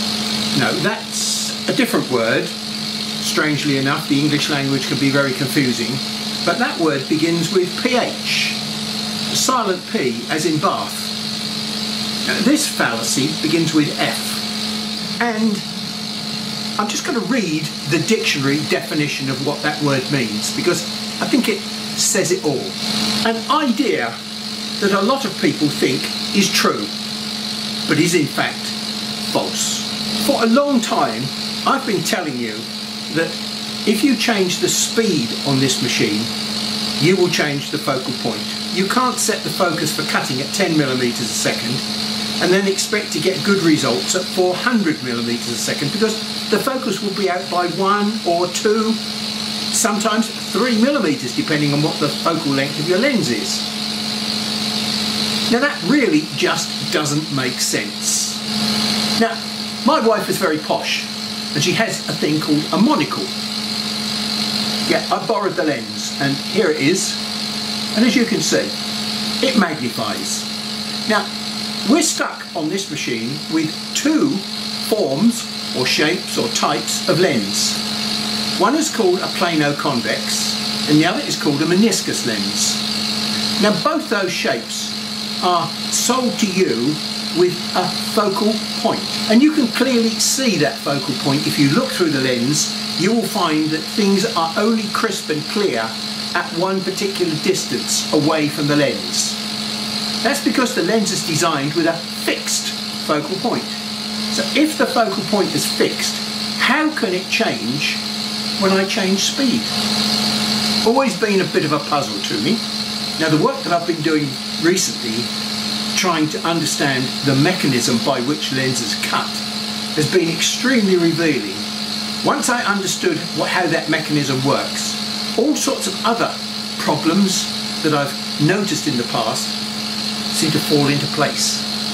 No, that's a different word. Strangely enough, the English language can be very confusing, but that word begins with PH, silent P as in bath. Now, this fallacy begins with F, and I'm just going to read the dictionary definition of what that word means because I think it says it all. An idea that a lot of people think is true, but is in fact false. For a long time, I've been telling you that if you change the speed on this machine, you will change the focal point. You can't set the focus for cutting at 10 millimeters a second and then expect to get good results at 400 millimeters a second because the focus will be out by one or two, sometimes three millimeters depending on what the focal length of your lens is. Now that really just doesn't make sense. Now, my wife is very posh and she has a thing called a monocle. Yeah, I borrowed the lens and here it is. And as you can see, it magnifies. Now, we're stuck on this machine with two forms or shapes or types of lens. One is called a plano convex and the other is called a meniscus lens. Now both those shapes are sold to you with a focal point and you can clearly see that focal point if you look through the lens you will find that things are only crisp and clear at one particular distance away from the lens. That's because the lens is designed with a fixed focal point. So if the focal point is fixed, how can it change when I change speed? Always been a bit of a puzzle to me. Now the work that I've been doing recently, trying to understand the mechanism by which lenses cut, has been extremely revealing. Once I understood what, how that mechanism works, all sorts of other problems that I've noticed in the past seem to fall into place.